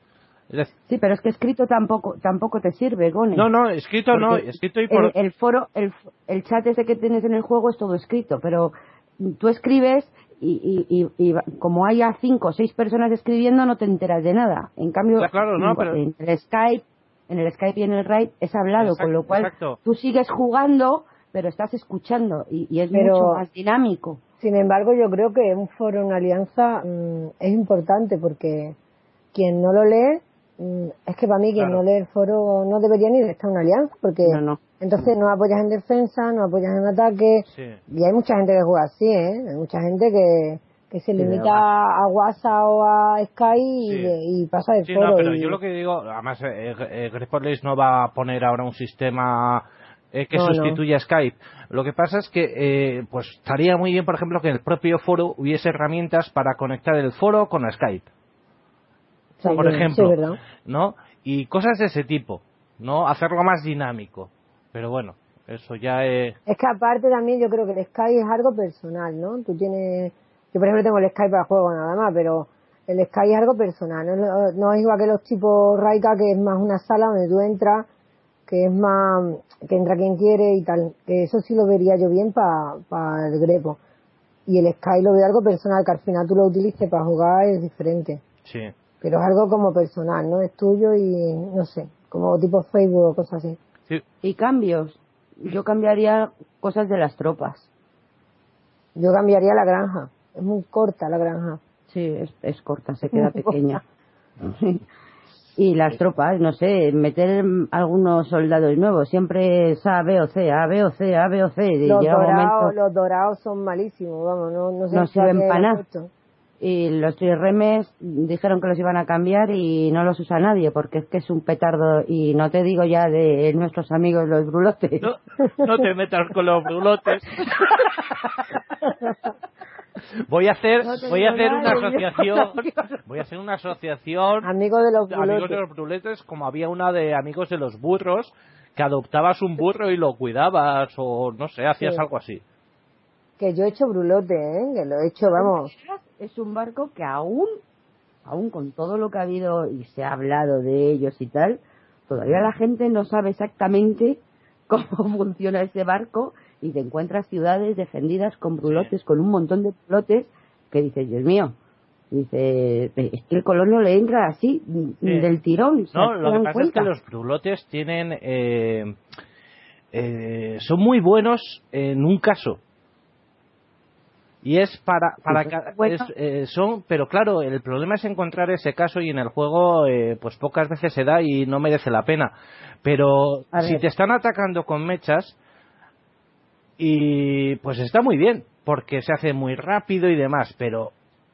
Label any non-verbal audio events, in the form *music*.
Sí, pero es que escrito tampoco tampoco te sirve, Gone. no, no, escrito no, escrito y por... el, el foro, el, el chat ese que tienes en el juego es todo escrito, pero tú escribes y, y, y, y como haya cinco o seis personas escribiendo no te enteras de nada. En cambio, claro, no, pero- en el Skype, en el Skype y en el Raid es hablado, Exacto, con lo cual exacto. tú sigues jugando, pero estás escuchando y, y es Pero- mucho más dinámico. Sin embargo, yo creo que un foro, una alianza, mm, es importante porque quien no lo lee, mm, es que para mí quien Claro. no lee el foro no debería ni estar en una alianza porque No, no. entonces no apoyas en defensa, no apoyas en ataque Sí. y hay mucha gente que juega así, ¿eh? Hay mucha gente que, que se limita a WhatsApp o a Sky y, Sí. y pasa de Sí, foro. no, pero y- yo lo que digo, además, eh, eh, Grepolis no va a poner ahora un sistema eh, que No, no. sustituya a Skype. Lo que pasa es que, eh, pues, estaría muy bien, por ejemplo, que en el propio foro hubiese herramientas para conectar el foro con Skype, por ejemplo. ¿no? Y cosas de ese tipo, ¿no? Hacerlo más dinámico. Pero bueno, eso ya es... Es que aparte también yo creo que el Skype es algo personal, ¿no? Tú tienes, yo por ejemplo tengo el Skype para juego nada más, pero el Skype es algo personal, no, no es igual que los tipos Raika que es más una sala donde tú entras, que es más, que entra quien quiere y tal, que eso sí lo vería yo bien para el Grepo. Y el Skype lo veo algo personal, que al final tú lo utilices para jugar es diferente, Sí. pero es algo como personal, ¿no? Es tuyo y no sé, como tipo Facebook o cosas así. Sí, Y cambios. Yo cambiaría cosas de las tropas. Yo cambiaría la granja, es muy corta la granja. Sí, es, es corta, se queda *laughs* pequeña. Y las tropas, no sé, meter algunos soldados nuevos, siempre es A, B o C, A, B o C, A, B o C. y Los dorados, momento- los dorados son malísimos, vamos, no, no sé No sirven nada. y los trirremes dijeron que los iban a cambiar y no los usa nadie porque es que es un petardo y no te digo ya de nuestros amigos los brulotes. No, no te metas con los brulotes. *laughs* Voy a hacer, No voy a hacer una asociación, voy a hacer una asociación Amigos de los amigos de los bruletes, como había una de amigos de los burros, que adoptabas un burro y lo cuidabas, o no sé, hacías Sí. algo así. Que yo he hecho brulote, ¿eh? Que lo he hecho, vamos. Es un barco que aún, aún con todo lo que ha habido y se ha hablado de ellos y tal, todavía la gente no sabe exactamente *laughs* cómo funciona ese barco y te encuentras ciudades defendidas con brulotes, con un montón de brulotes que dices, Dios mío, dice, es que el colono le entra así, del tirón. ¿se No, lo que pasa es que los brulotes tienen, eh, eh, son muy buenos en un caso. Y es para, para Sí, bueno. es, eh, son, pero claro, el problema es encontrar ese caso y en el juego, eh, pues pocas veces se da y no merece la pena. Pero si te están atacando con mechas, y pues está muy bien, porque se hace muy rápido y demás, pero